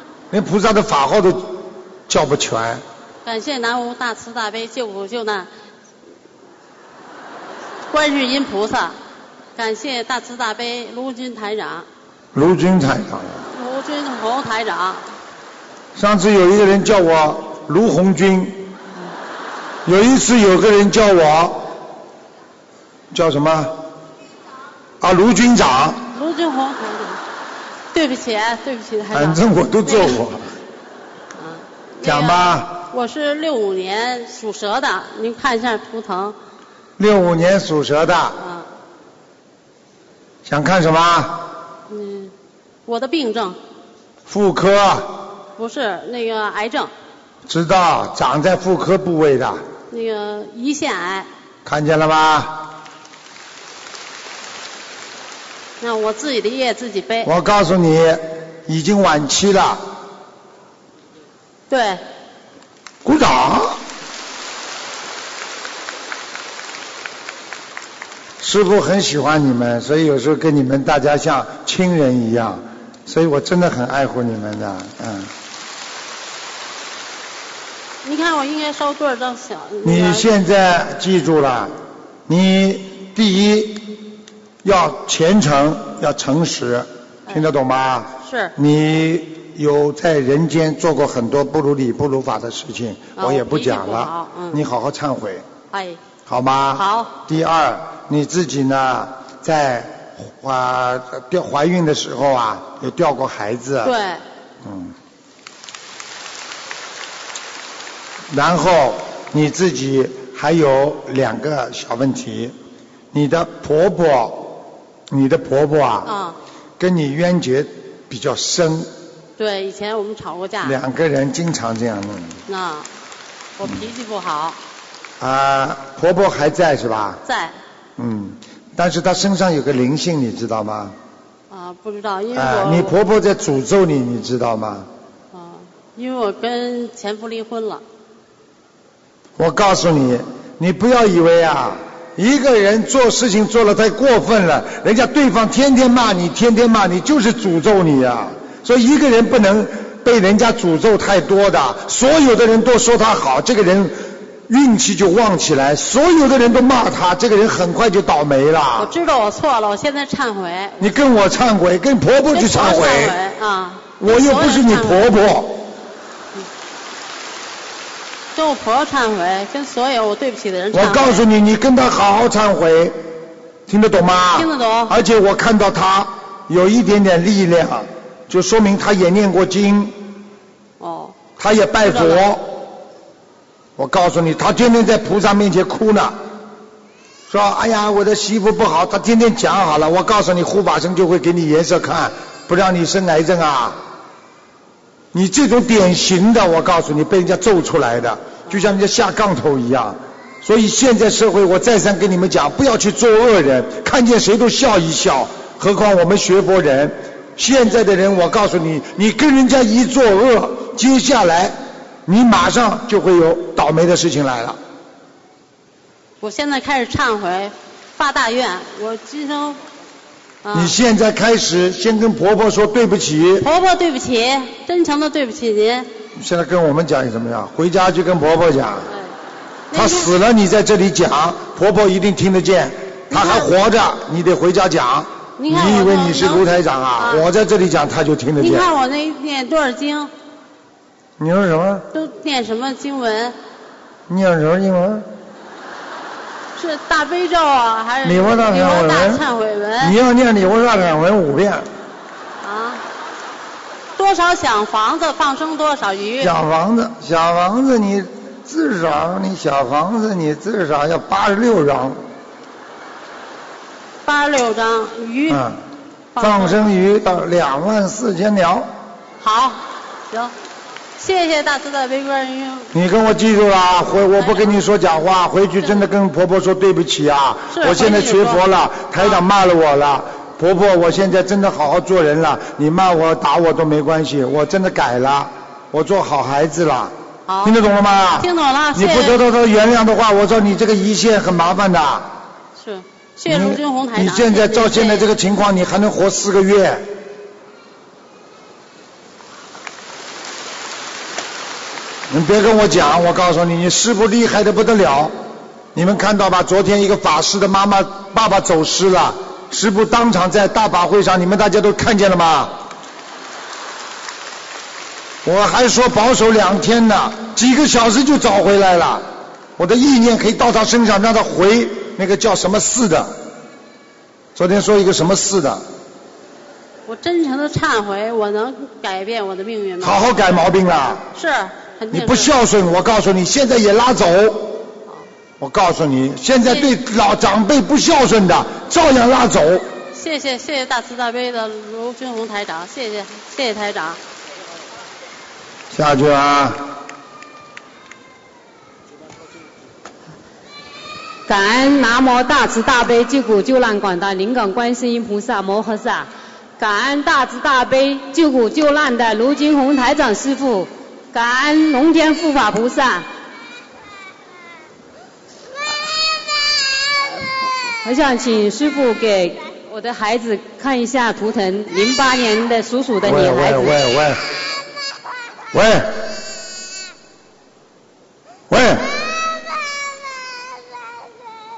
连菩萨的法号都叫不全，感谢南无大慈大悲救苦救难观世音菩萨，感谢大慈大悲卢军台长、卢军台长。卢军红台长。上次有一个人叫我卢红军，有一次有个人叫我叫什么啊，卢军长，卢俊红，对不起，啊对不起，台长。反正我都做过。啊讲吧。那个我是六五年属蛇的，您看一下图腾六五年属蛇的，啊，想看什么？嗯，我的病症妇科，不是那个癌症，知道长在妇科部位的，那个胰腺癌。看见了吗？那我自己的业自己背。我告诉你，已经晚期了，对，鼓掌。师傅很喜欢你们，所以有时候跟你们大家像亲人一样，所以我真的很爱护你们的，嗯。你看我应该稍个儿更小。那个你现在记住了，你第一要虔诚，要诚实，听得懂吗？是你有在人间做过很多不如理、不如法的事情，啊我也不讲我脾气不了好，嗯你好好忏悔，哎，好吗？好。第二，你自己呢，在啊掉怀孕的时候啊，有掉过孩子。。啊对，嗯，然后你自己还有两个小问题，你的婆婆，你的婆婆啊，啊，跟你冤结比较深，对，以前我们吵过架。两个人经常这样弄。那我脾气不好，啊，婆婆还在是吧？在嗯，但是她身上有个灵性，你知道吗？啊，不知道，因为哎我，你婆婆在诅咒你，你知道吗？啊，因为我跟前夫离婚了，我告诉你，你不要以为啊，一个人做事情做了太过分了，人家对方天天骂你，天天骂你，就是诅咒你呀、啊所以一个人不能被人家诅咒太多的，所有的人都说他好，这个人运气就旺起来；所有的人都骂他，这个人很快就倒霉我了。知道我错了，我现在忏悔，你跟我忏悔，跟婆婆去忏忏悔，啊，我又不是你婆跟所有人忏悔，婆，跟我婆婆忏悔，跟所有我对不起的人忏悔。我告诉你，你跟他好好忏悔，听得懂吗？听得懂而且我看到他有一点点力量，就说明他也念过经，哦，他也拜知道佛。我告诉你，他天天在菩萨面前哭呢，说：“哎呀，我的媳妇不好。”他天天讲好了，我告诉你，护法神就会给你颜色看，不让你生癌症啊。你这种典型的，我告诉你，被人家咒出来的，就像人家下杠头一样。所以现在社会，我再三跟你们讲，不要去做恶人，看见谁都笑一笑。何况我们学佛人，现在的人，我告诉你， 你跟人家一作恶，接下来你马上就会有倒霉的事情来了。我现在开始忏悔，发大愿，我今生啊，你现在开始先跟婆婆说对不起，婆婆对不起，真诚的对不起您。现在跟我们讲有什么样？回家就跟婆婆讲，哎那她天死了你在这里讲，婆婆一定听得见；她还活着，你得回家讲。你你看以我为能你是能卢台长啊？啊我在这里讲，她就听得你见。看我那念多少经，你说什么？都念什么经文？你讲什么英文？是大悲咒啊，还是礼佛大忏悔礼佛文。大忏悔你文？要念礼佛大忏悔文五遍，啊，多少想房子，放生多少鱼？小房子，小房子你至少你小房子你至少要八十六张，八十六张鱼。嗯，放生鱼到两万四千条。好，行，谢谢大慈大悲观世音。你跟我记住了啊，哎回我不跟你说假话，回去真的跟婆婆说对不起啊是。我现在学佛了，回去就说台长骂了我了，婆婆，我现在真的好好做人了，你骂我打我都没关系，我真的改了，我做好孩子了，好，听得懂了吗？听懂了，你谢不得谢，到她原谅的话，我说你这个胰腺很麻烦的。是谢谢卢军红台长。你现在谢谢照现在这个情况，你还能活四个月。你别跟我讲，我告诉你，你师傅厉害的不得了。你们看到吧？昨天一个法师的妈妈爸爸走失了，师傅当场在大法会上，你们大家都看见了吗？我还说保守两天呢，几个小时就找回来了。我的意念可以到他身上，让他回那个叫什么寺的。昨天说一个什么寺的，我真诚的忏悔，我能改变我的命运吗？好好改毛病啦。是，肯定你是不孝顺，我告诉你，现在也拉走。我告诉你，现在对老长辈不孝顺的，照样拉走。谢谢谢谢大慈大悲的卢军红台长，谢谢谢谢台长。下去啊，感恩南无大慈大悲救苦救难广大灵感观世音菩萨摩诃萨，感恩大慈大悲救苦救难的卢金红台长师傅，感恩龙天护法菩萨。我想请师傅给我的孩子看一下图腾，零八年的属鼠的喂女孩喂子。喂喂，喂，